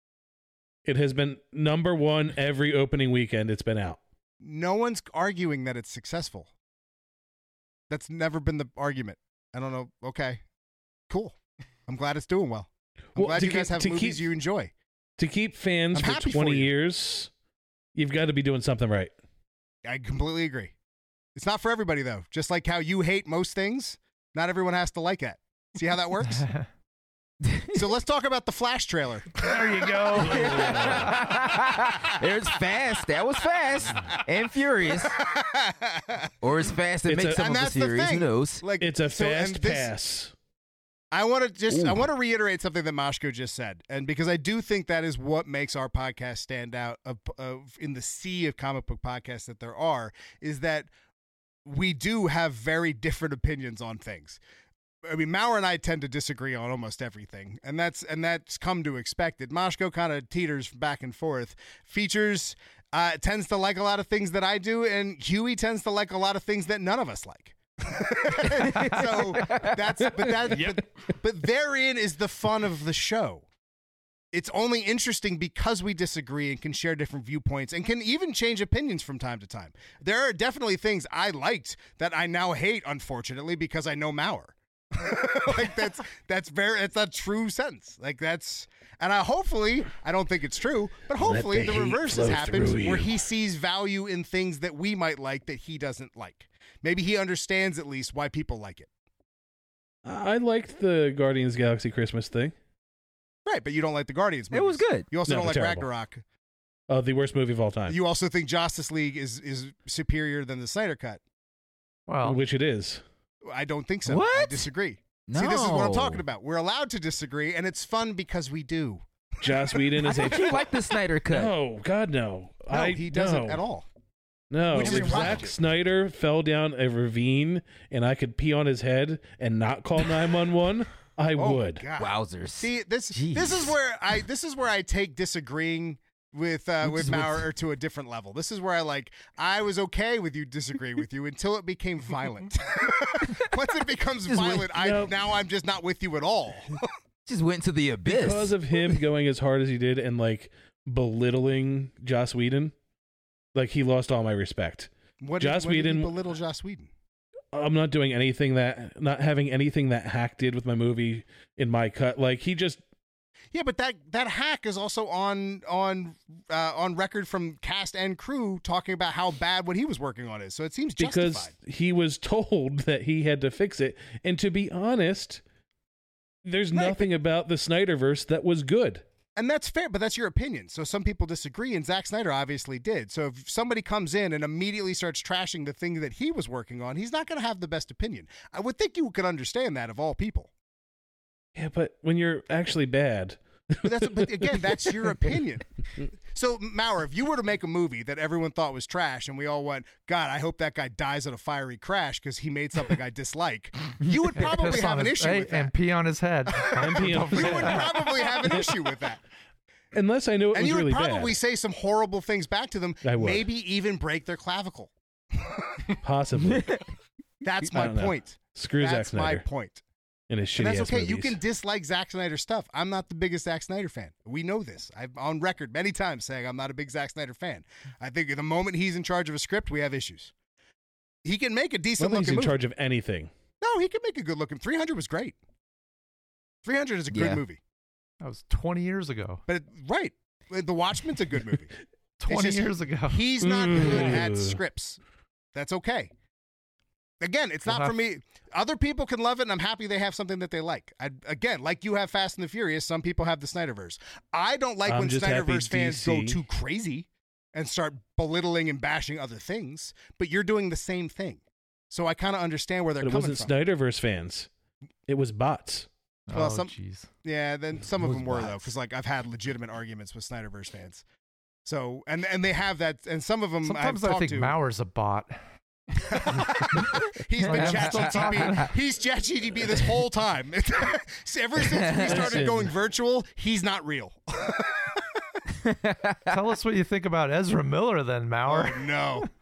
It has been number one every opening weekend. It's been out. No one's arguing that it's successful. That's never been the argument. I don't know. Okay, cool. I'm glad it's doing well. I'm Well, glad to you guys keep- have to movies keep- you enjoy. To keep fans I'm for happy for twenty you. years, you've got to be doing something right. I completely agree. It's not for everybody though. Just like how you hate most things, not everyone has to like it. See how that works? so let's talk about the Flash trailer. There you go. There's fast. That was fast and furious, or it's fast and It's makes a- some and of the that's the, series. thing. Who knows? Like It's a so- and fast this- pass. I want to just I want to reiterate something that Moshko just said, and because I do think that is what makes our podcast stand out of, of in the sea of comic book podcasts that there are, is that we do have very different opinions on things. I mean, Maurer and I tend to disagree on almost everything, and that's and that's come to expect it. Moshko kind of teeters back and forth. Features uh, tends to like a lot of things that I do, and Huey tends to like a lot of things that none of us like. so that's but that but, but therein is the fun of the show. It's only interesting because we disagree and can share different viewpoints and can even change opinions from time to time. There are definitely things I liked that I now hate, unfortunately, because I know Maurer. like that's that's very that's a true sense. Like that's and I hopefully I don't think it's true, but hopefully the the, hate reverse flow has happened through where you. he sees value in things that we might like that he doesn't like. Maybe he understands at least why people like it. I liked the Guardians of the Galaxy Christmas thing. Right, but you don't like the Guardians It movies. was good. You also No, don't like they're terrible. Ragnarok. Uh, the worst movie of all time, You also think Justice League is is superior than the Snyder cut. Oh. Well, which it is. I don't think so. I What? disagree. See, this is what I'm No. talking about. We're allowed to disagree and it's fun because we do. Joss Whedon I is a thought you liked the Snyder cut. no, God no. No, I, he doesn't no. at all. No, We if just watched Zack it. Snyder fell down a ravine and I could pee on his head and not call nine one one, I Oh, would. God. Wowzers. See this. This is Jeez. where I. This is where I take disagreeing with uh, This with is what- Maurer to a different level. This is where I like. I was okay with you disagreeing with you until it became violent. Once it becomes Just wait. violent, I Nope. now I'm just not with you at all. Just went to the abyss. Because of him going as hard as he did and like belittling Joss Whedon, like he lost all my respect. What Joss did, what did he Whedon- belittle Joss Whedon. I'm not doing anything that not having anything that Hack did with my movie in my cut. Like he just Yeah, but that that hack is also on on uh, on record from cast and crew talking about how bad what he was working on is. So it seems because justified. he was told that he had to fix it. And to be honest, there's Right, nothing about the Snyderverse that was good. And that's fair, but that's your opinion. So some people disagree, and Zack Snyder obviously did. So if somebody comes in and immediately starts trashing the thing that he was working on, he's not going to have the best opinion. I would think you could understand that of all people. Yeah, but when you're actually bad, But, that's, but again, that's your opinion. So Maurer, if you were to make a movie that everyone thought was trash, and we all went, "God, I hope that guy dies in a fiery crash because he made something I dislike," you would and probably piss have on an his- issue hey, with that. and pee on his head. I'm being You would upset. probably have an issue with that. unless I knew it and was you would really probably bad, say some horrible things back to them. I would. Maybe even break their clavicle. possibly That's I my don't know. point. screw Zack That's my Snyder point. and his shitty And that's ass okay. You E movies. can dislike Zack Snyder stuff. I'm not the biggest Zack Snyder fan. We know this. I've on record many times saying I'm not a big Zack Snyder fan. I think the moment he's in charge of a script, we have issues. He can make a decent Well, he's looking in movie. charge of anything. no, he can make a good looking. 300 was great. 300 is a good Yeah. movie. That was 20 years ago. But it, right, The Watchmen's a good movie. It's 20 just- years ago. He's not good at Ugh. scripts. That's okay. Again, it's Well, not for me. that's- Other people can love it, and I'm happy they have something that they like. I, again, like you have Fast and the Furious, some people have the Snyderverse. I don't like I'm when just happy Snyderverse fans go DC too crazy and start belittling and bashing other things, but you're doing the same thing. So I kind of understand where they're But it coming wasn't from. Snyderverse fans. It was bots. well, oh, some- mm, jeez. Yeah, then some of Those them were though, bots. because like I've had legitimate arguments with Snyderverse fans. So and and they have that, and some of them Sometimes I've I talked think to. Maurer's a bot. He's been Yeah. ChatGPT. He's ChatGPT this whole time. So Ever since we started Listen. going virtual, he's not real. Tell us what you think about Ezra Miller then, Oh Maurer. no! I'm